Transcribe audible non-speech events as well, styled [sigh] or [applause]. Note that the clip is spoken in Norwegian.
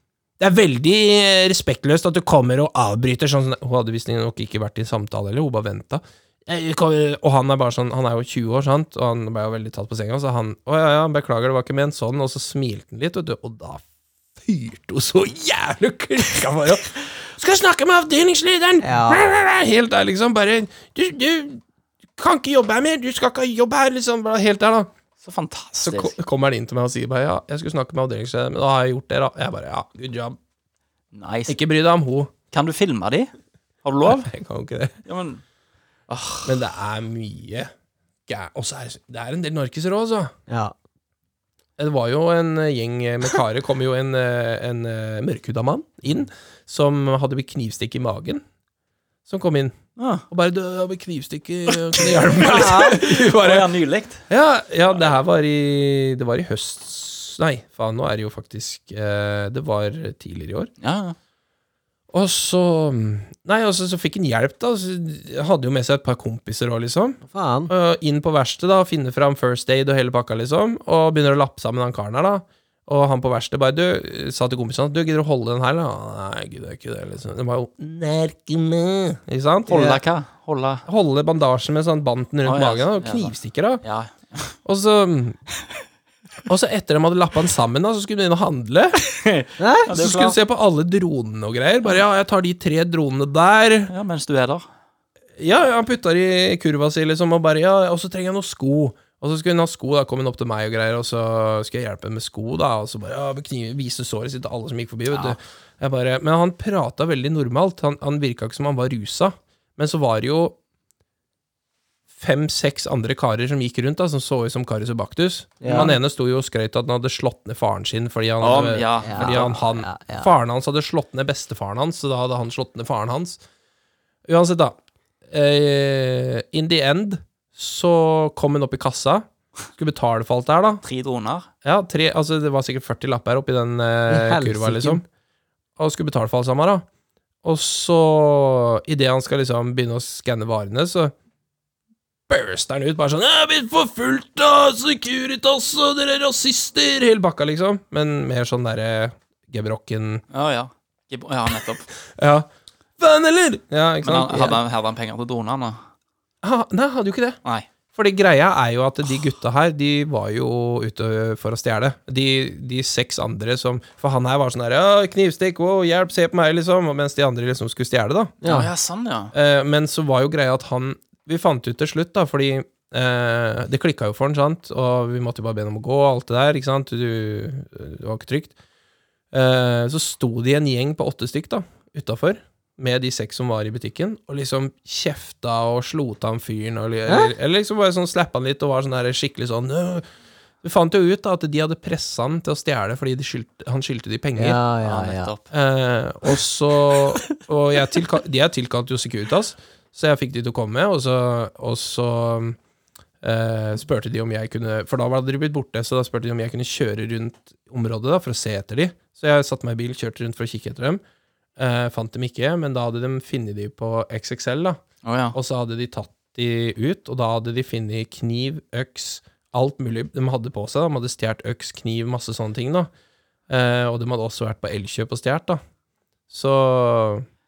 Det er veldig eh, respektløst at du kommer og avbryter sånn som det-» Hun hadde visstnok ikke vært i samtale heller, hun bare venta. Og han er bare sånn Han er jo 20 år, sant, og han ble jo veldig tatt på senga, så han Å ja, ja, beklager, det var ikke ment sånn, og så smilte han litt, vet du, og da fyrte hun så jævlig klikka bare opp. Skal snakke med avdelingslederen! Helt der, liksom. Bare Du, du kan ikke jobbe her mer! Du skal ikke jobbe her! Liksom. Bare Helt der, da. Så Så fantastisk. ko- kommer han inn til meg og sier bare ja, jeg skulle snakke med avdelingslederen, men da har jeg gjort det, da. Jeg bare ja, good job. Nice. Ikke bry deg om ho. Kan du filme de? Har du lov? [laughs] Jeg kan jo ikke det. Ja, men Men det er mye gæ- Og så er det så- det er en del narkiser òg, altså. Ja. Det var jo en eh, gjeng med karer. kom jo en, eh, en eh, mørkhuda mann inn som hadde blitt knivstikk i magen. Som kom inn. Og bare 'Du har blitt knivstikket, kan du hjelpe meg?' liksom. Vi bare- Å, ja, nylig. Ja, ja, det her var i Det var i høst Nei, faen, nå er det jo faktisk eh, Det var tidligere i år. Og så Nei, og så, så fikk han hjelp, da. Så hadde jo med seg et par kompiser òg, liksom. Faen. Og inn på verkstedet, da, finne fram First Aid og hele pakka, liksom. Og begynner å lappe sammen han karen her, da. Og han på verkstedet bare du, sa til kompisene at du gidder å holde den her, da? Nei, gidder jeg ikke det, liksom. Det var jo Nerkeme. Ikke sant? Holde hva? Holde Holde bandasjen med sånn banten rundt Å, ja. magen, da, og Ja, knivstikker, da. Ja. Og så Og så etter de hadde lappa den sammen, da, så skulle de inn og [laughs] handle. det så er skulle klart. de se på alle dronene og greier. Bare ja, jeg tar de tre dronene der. Ja, mens du er der. Ja, han putta de i kurva si, liksom, og bare ja, og så trenger jeg noen sko. Og så skulle hun ha sko, da kom hun opp til meg og greier, og så skulle jeg hjelpe henne med sko, da, og så bare ja, med kniv, vise såret sitt til alle som gikk forbi, vet du. Jeg bare, men han prata veldig normalt, han, han virka ikke som han var rusa, men så var det jo fem-seks andre karer som gikk rundt, da, som så ut som Karius og Baktus. Ja. Han ene sto jo og skrøt at han hadde slått ned faren sin fordi han, Om, hadde, ja. fordi Ja, han, han Faren hans hadde slått ned bestefaren hans, så da hadde han slått ned faren hans. Uansett, da. eh, in the end så kom hun opp i kassa. Skulle betale for alt det her, da. Tre droner. Ja, tre, altså Det var sikkert 40 lapper oppi den eh, I helsike. kurva, liksom. Og skulle betale for alt sammen, da. Og så, idet han skal liksom begynne å skanne varene, så burster han ut bare sånn 'Jeg er blitt forfulgt av Securitas, og dere er rasister!' Hele bakka, liksom. Men mer sånn derre gebrokken Ja, ja. Gib- Ja, nettopp. Ja. Faen, eller? Ja, ikke Men sant? han, hadde, han, hadde han penger til dronene? Ah, nei, hadde jo ikke det. Nei. Fordi greia er jo at de gutta her, de var jo ute for å stjele. De, de seks andre som For han her var sånn her ja, 'Knivstikk, wow, hjelp, se på meg', liksom. og Mens de andre liksom skulle stjele, da. Ja, ja, sånn, ja. Eh, men så var jo greia at han Vi fant ut til slutt, da, fordi eh, det klikka jo for han, sant, og vi måtte jo bare be ham om å gå, og alt det der, ikke sant, du, det var ikke trygt. Eh, så sto de en gjeng på åtte stykk, da, utafor, med de seks som var i butikken, og liksom kjefta og slo til han fyren, og, li- eller, eller liksom bare sånn slappa han litt og var sånn der skikkelig sånn «Nå». Vi fant jo ut da at de hadde pressa han til å stjele fordi de skyldte, han skyldte de penger. Ja, ja, Ja, ja. nettopp. Eh, og så Og jeg tilka, de jeg tilkalte jo Securitas, så jeg fikk de til å komme, og så, og så eh, spurte de om jeg kunne For da hadde de blitt borte, så da spurte de om jeg kunne kjøre rundt området da, for å se etter de. Så jeg satte meg i bil, kjørte rundt for å kikke etter dem. Eh, fant dem ikke, men da hadde de funnet de på XXL, da. Og så hadde de tatt de ut, og da hadde de funnet kniv, øks, alt mulig de hadde på seg. da. De hadde stjålet øks, kniv, masse sånne ting, da. Eh, og de hadde også vært på Elkjøp og stjålet, da. Så